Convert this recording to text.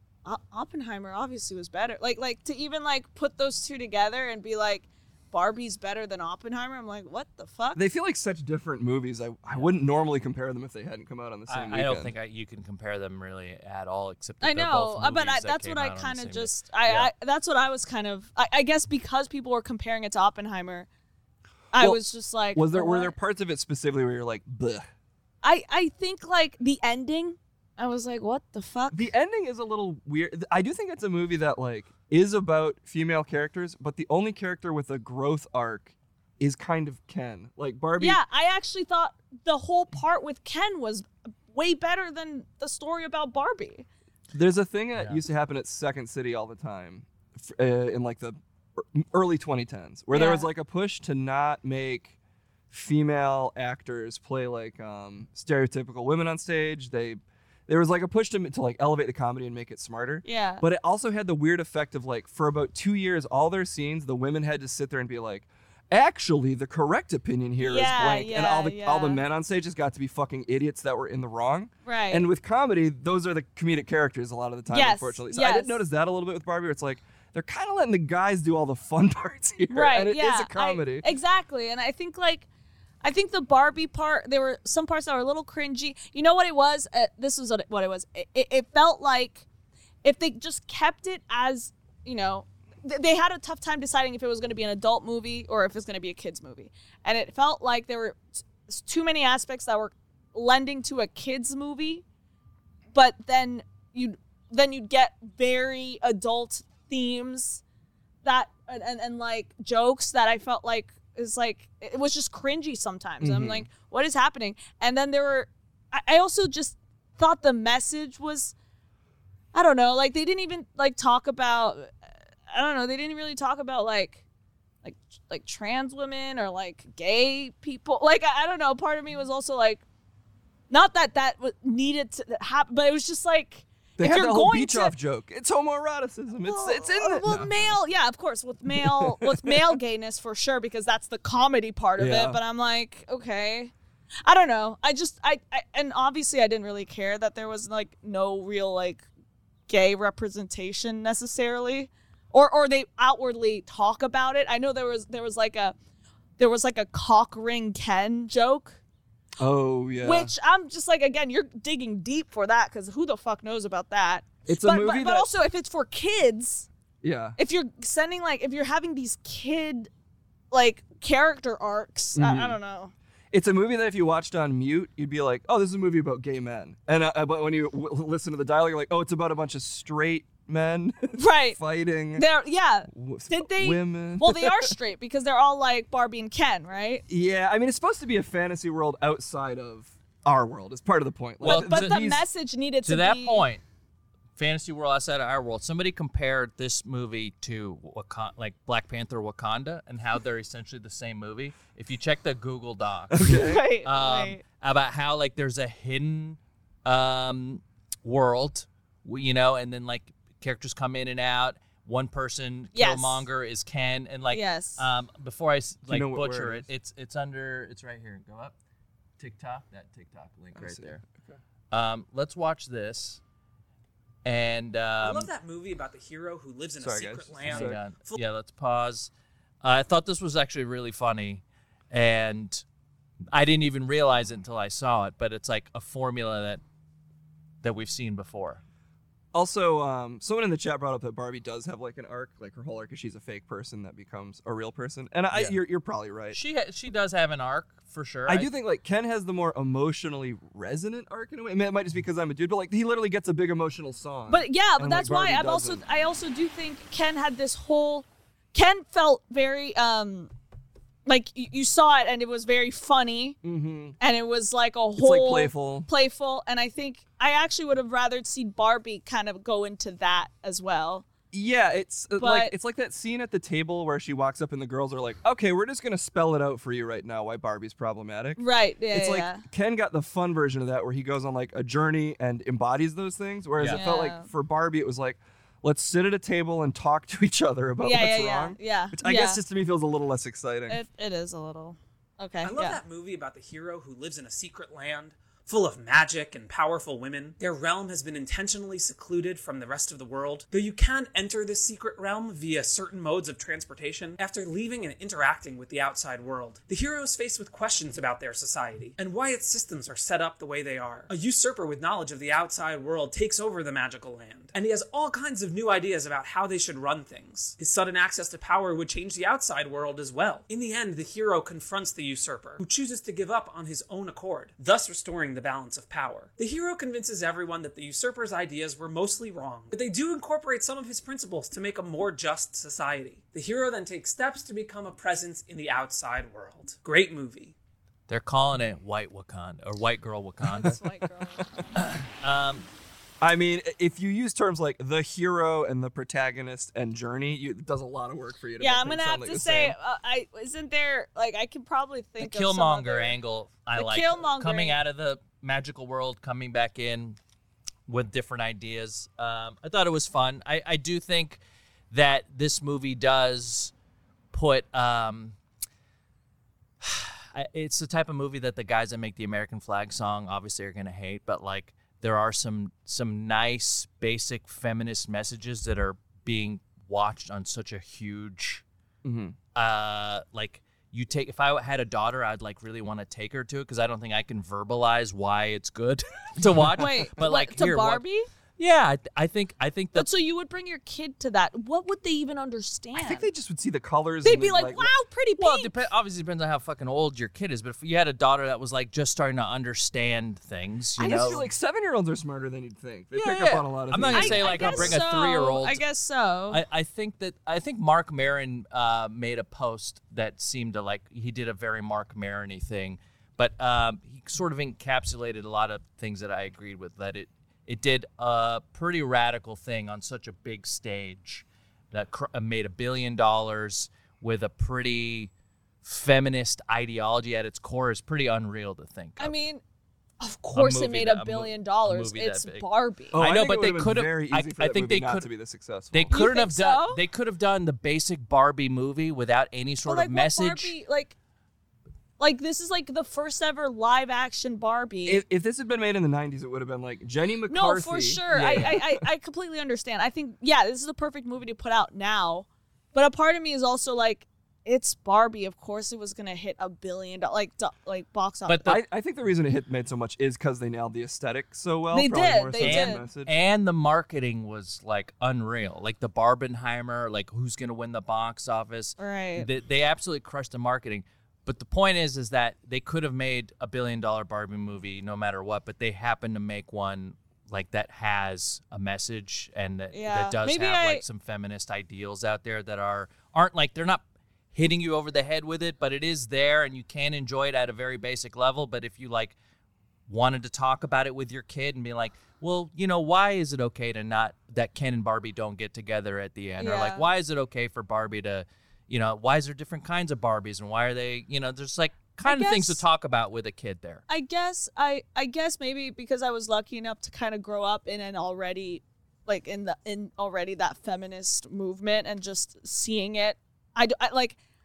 O- Oppenheimer obviously was better. Like, like to even like put those two together and be like, Barbie's better than Oppenheimer. I'm like, what the fuck? They feel like such different movies. I, I wouldn't normally compare them if they hadn't come out on the same I, I don't weekend. think I, you can compare them really at all, except that I they're know, both uh, movies but I, that that's came what I out on the kind same of day. just I, Yeah. I that's what I was kind of I, I guess because people were comparing it to Oppenheimer, I Well, was just like, Was there "Oh, were what?" there parts of it specifically where you're like, bleh? I I think like the ending, I was like, what the fuck? The ending is a little weird. I do think it's a movie that like is about female characters, but the only character with a growth arc is kind of Ken. Like Barbie. yeah, I actually thought the whole part with Ken was way better than the story about Barbie. There's a thing that Yeah. used to happen at Second City all the time, f- uh, in like the ear- early 2010s, where there Yeah. was like a push to not make female actors play like um, stereotypical women on stage. They there was like a push to, to like elevate the comedy and make it smarter. Yeah, But it also had the weird effect of like for about two years, all their scenes, the women had to sit there and be like, actually, the correct opinion here is Yeah, blank, and all yeah, the all the yeah. men on stage just got to be fucking idiots that were in the wrong. right. And with comedy, those are the comedic characters a lot of the time, Yes, unfortunately. So I yes. did notice that a little bit with Barbie. Where it's like they're kind of letting the guys do all the fun parts here, right and it is yeah a comedy. I, exactly and i think like i think the barbie part there were some parts that were a little cringy you know what it was uh, this was what it, what it was it, it, it felt like if they just kept it as you know th- they had a tough time deciding if it was going to be an adult movie or if it's going to be a kids movie and it felt like there were t- too many aspects that were lending to a kids movie but then you then you'd get very adult themes that and, and, and like jokes that I felt like is like it was just cringy sometimes. I'm Mhm. like, what is happening? And then there were I, I also just thought the message was I don't know, like they didn't even like talk about I don't know, they didn't really talk about like like like trans women or like gay people. Like I, I don't know, part of me was also like not that that was needed to happen, but it was just like they if had you're that whole going beach to- off joke. It's homoeroticism. It's it's in well, the well, no. male, yeah, of course, with male, with male gayness for sure, because that's the comedy part of Yeah. it. But I'm like, okay, I don't know. I just, I, I, and obviously, I didn't really care that there was like no real like gay representation necessarily, or or they outwardly talk about it. I know there was there was like a there was like a cock ring Ken joke. Oh yeah, Which I'm just like again, you're digging deep for that because who the fuck knows about that? it's a but, movie but, but that also if it's for kids, yeah. if you're sending like if you're having these kid like character arcs I, I Mhm. don't know It's a movie that if you watched on mute, you'd be like, oh, this is a movie about gay men. And uh, but when you w- listen to the dialogue, you're like, oh, it's about a bunch of straight men right fighting. they're yeah w- did they- women? well they are straight because they're all like barbie and ken right Yeah, I mean, it's supposed to be a fantasy world outside of our world. It's part of the point. Like, Well, th- but to- the these- message needed to, to that be- point, fantasy world outside of our world. Somebody compared this movie to Wakanda, like Black Panther Wakanda and how they're essentially the same movie. If you check the Google Doc right, um, right. about how like there's a hidden um, world, w- you know, and then like characters come in and out. One person, Yes. Killmonger is Ken, and like Yes. um, before I s- you like know what butcher word it it, it's it's under it's right here. Go up, TikTok that TikTok link right see. there. Um, let's watch this, and um, I love that movie about the hero who lives in Sorry, a secret guys. land. Hang Sorry. on. Full- Yeah, let's pause. Uh, I thought this was actually really funny, and I didn't even realize it until I saw it. But it's like a formula that that we've seen before. Also, um, someone in the chat brought up that Barbie does have like an arc, like her whole arc is she's a fake person that becomes a real person, and I, Yeah. you're, you're probably right. She ha- she does have an arc for sure. I do think like Ken has the more emotionally resonant arc in a way. I mean, it might just be because I'm a dude, but like he literally gets a big emotional song. But yeah, but and, like, that's why Barbie I'm also doesn't. I also do think Ken had this whole Ken felt very um like you, you saw it and it was very funny hmm and it was like a whole It's like playful. playful and I think I actually would have rather seen Barbie kind of go into that as well. Yeah, it's uh, like But- it's like that scene at the table where she walks up and the girls are like, "Okay, we're just gonna spell it out for you right now why Barbie's problematic." Right. Yeah. It's yeah, like yeah. Ken got the fun version of that where he goes on like a journey and embodies those things, whereas Yeah. it felt Yeah. like for Barbie it was like, "Let's sit at a table and talk to each other about yeah, what's yeah, yeah, wrong," yeah. which I yeah. guess just to me feels a little less exciting. it, it is a little okay. I love yeah. that movie about the hero who lives in a secret land full of magic and powerful women. Their realm has been intentionally secluded from the rest of the world, though you can enter this secret realm via certain modes of transportation after leaving and interacting with the outside world. The hero is faced with questions about their society and why its systems are set up the way they are. A usurper with knowledge of the outside world takes over the magical land, and he has all kinds of new ideas about how they should run things. His sudden access to power would change the outside world as well. In the end, the hero confronts the usurper, who chooses to give up on his own accord, thus restoring the balance of power. The hero convinces everyone that the usurper's ideas were mostly wrong, but they do incorporate some of his principles to make a more just society. The hero then takes steps to become a presence in the outside world. Great movie. They're calling it White Wakanda or White Girl Wakanda. It's white girl. um, I mean, i- if you use terms like the hero and the protagonist and journey, you, it does a lot of work for you. To yeah, make I'm them gonna sound have like to the say, same. uh, I isn't there like I can probably the think of some Killmonger eh? other- angle. I The like Killmonger coming angle. out of the magical world, coming back in with different ideas. Um, I thought it was fun. I, I do think that this movie does put. Um, I- it's the type of movie that the guys that make the American flag song obviously are gonna hate, but like there are some some nice basic feminist messages that are being watched on such a huge Mhm. uh like you take if i had a daughter i'd like really want to take her to it because i don't think i can verbalize why it's good to watch Wait, but what, like to here, watch- Barbie? yeah I, th- I think i think But that's so you would bring your kid to that. What would they even understand? I think they just would see the colors. would and be then, like, "Wow, pretty pink." well it dep- obviously depends on how fucking old your kid is but if you had a daughter that was like just starting to understand things you I know just feel like seven-year-olds are smarter than you'd think. They Yeah, pick up yeah. on a lot of. I'm not things. gonna say, like, I'll guess bring a three-year-old. I guess so. I, I think that I think Mark Marin uh, made a post that seemed to like he did a very Mark Marin-y thing, but um, he sort of encapsulated a lot of things that I agreed with. That it it did a pretty radical thing on such a big stage that cr- uh, made a billion dollars with a pretty feminist ideology at its core is pretty unreal to think. I of. mean, of course movie it made that- a a mo- billion a dollars. movie that it's big. Barbie. Oh, I know, think but it they would've been could've- Very easy I- for I that think movie they not could- to be this successful. They couldn't have think done. so? They could have done the basic Barbie movie without any sort But, like of what message. Barbie, like, like this is like the first ever live action Barbie. If, if this had been made in the '90s, it would have been like Jenny McCarthy. no, for sure. Yeah, I, yeah. I, I I completely understand. I think yeah, this is the perfect movie to put out now. But a part of me is also like, it's Barbie. Of course, it was gonna hit a billion dollars, like do- like box office. But the- I, I think the reason it hit made so much is because they nailed the aesthetic so well. They probably did, More they so than did. the message. and the marketing was like unreal. Like the Barbenheimer, like who's gonna win the box office? right. They, they absolutely crushed the marketing. But the point is, is that they could have made a billion dollar Barbie movie no matter what, but they happened to make one like that has a message and that, Yeah. that does Maybe have I- like some feminist ideals out there that are aren't like they're not hitting you over the head with it, but it is there and you can enjoy it at a very basic level. But if you like wanted to talk about it with your kid and be like, well, you know, why is it okay to not that Ken and Barbie don't get together at the end, or Yeah. like, why is it okay for Barbie to, you know, why is there different kinds of Barbies and why are they, you know, there's like kind of things to guess- talk about with a kid there. I guess I I guess maybe because I was lucky enough to kind of grow up in an already like in the in already that feminist movement and just seeing it. I, d- I- like